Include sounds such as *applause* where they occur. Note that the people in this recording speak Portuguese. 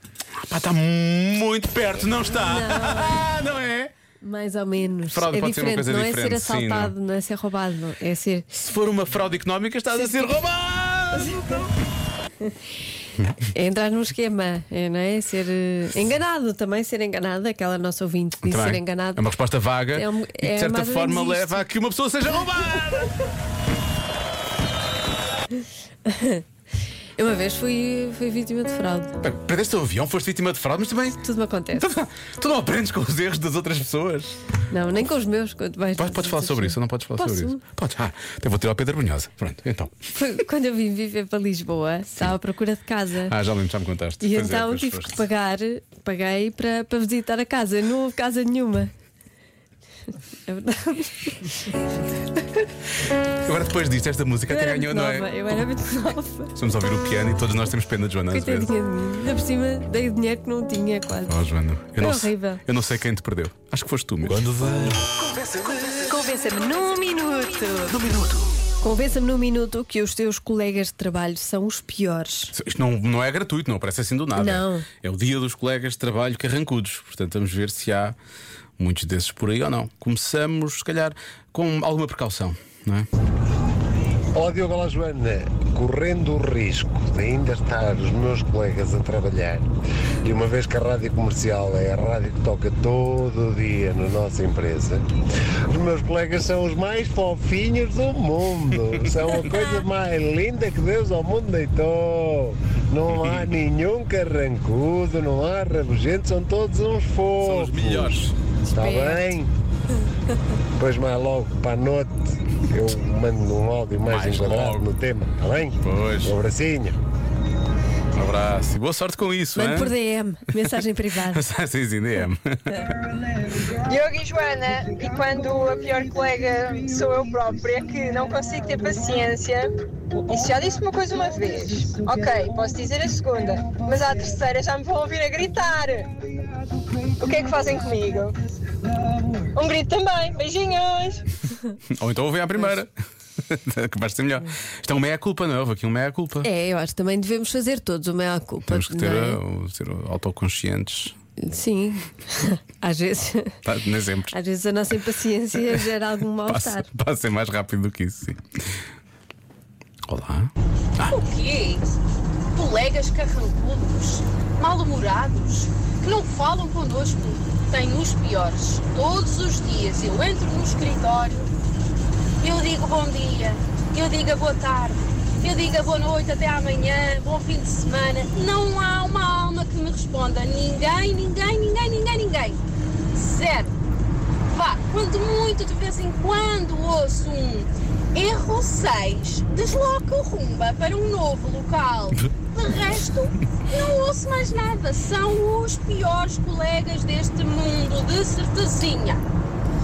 Ah, pá, está muito perto, não está? *laughs* Não, é? Mais ou menos. Fraude é pode ser uma diferente, coisa não é diferente, ser sim, assaltado, não. é ser roubado, não. é ser. Se for uma fraude económica, estás a ser roubado! É entrar num esquema, é, não é? Ser eh, enganado, também ser enganado, aquela nossa ouvinte disse Muito ser bem. enganado. É uma resposta vaga É um- e é de certa mais ou forma menos isto. leva a que uma pessoa seja roubada! Eu uma vez fui, fui vítima de fraude. Bem, Perdeste o avião, foste vítima de fraude, mas também Tudo me acontece. *laughs* Então, tu não aprendes com os erros das outras pessoas. Não, nem com os meus, quanto mais. Podes, podes falar sobre isso ou não podes falar sobre Posso? isso? Podes. Ah, até vou tirar o Pedro Brunhosa. Pronto, então. Foi Quando eu vim viver para Lisboa, estava à procura de casa. Ah, já lembro, já me contaste. E Pois é, então pois tive que foste. pagar, paguei para, para visitar a casa. Não houve casa nenhuma. *laughs* É verdade. Agora, depois disto, esta música Eu até era ganhou, muito não nova, é? eu era muito nova. Estamos a ouvir o piano e todos nós temos pena de Joana às vezes. Coitadinha de mim. Ainda por cima dei o dinheiro que não tinha quase. Oh, Joana, eu Foi não, sei, É horrível. eu não sei quem te perdeu. Acho que foste tu mesmo. Quando vai. Oh. Convença-me num minuto. Num minuto. Convença-me num minuto que os teus colegas de trabalho são os piores. Isto não, não é gratuito, não aparece assim do nada. Não. É o dia dos colegas de trabalho carrancudos. Portanto, vamos ver se há muitos desses por aí ou não. Começamos, se calhar, com alguma precaução, não é? Olá Diogo, olá Joana. Correndo o risco de ainda estar os meus colegas a trabalhar, e uma vez que a rádio comercial é a rádio que toca todo o dia na nossa empresa, os meus colegas são os mais fofinhos do mundo. São a coisa mais linda que Deus ao mundo deitou. Não há nenhum carrancudo, não há rabugento, são todos um uns fofos. São os melhores. Está bem? Depois mais logo para a noite eu mando um áudio mais, Mais enquadrado logo. no tema, está bem? Pois. Um abracinho. Um abraço e boa sorte com isso, Mande hein? *laughs* por DM, mensagem privada. Mensagens em DM. Diogo e Joana, e quando a pior colega sou eu própria, que não consigo ter paciência, isso já disse uma coisa uma vez. Ok, posso dizer a segunda, mas à terceira já me vão ouvir a gritar. O que é que fazem comigo? Um grito também, beijinhos! Ou então ouvem à primeira. *laughs* que vai ser melhor. Isto é um meia-culpa, não é? Houve aqui um meia-culpa. É, eu acho que também devemos fazer todos o maior culpa. Temos que ter, não uh, ser autoconscientes. é? Sim. *laughs* Às vezes, Tá, nem sempre. às vezes a nossa impaciência gera algum Passa, mal-estar. passa a ser mais rápido do que isso, sim. Olá. O quê? Colegas carrancudos, mal-humorados, que não falam connosco. Tenho os piores. Todos os dias eu entro no escritório, eu digo bom dia, eu digo a boa tarde, eu digo a boa noite, até amanhã, bom fim de semana. Não há uma alma que me responda. Ninguém, ninguém, ninguém, ninguém, ninguém. Zero. Vá, quanto muito de vez em quando ouço um erro 6, desloca o rumba para um novo local. De resto, não ouço mais nada. São os piores colegas deste mundo, de certezinha.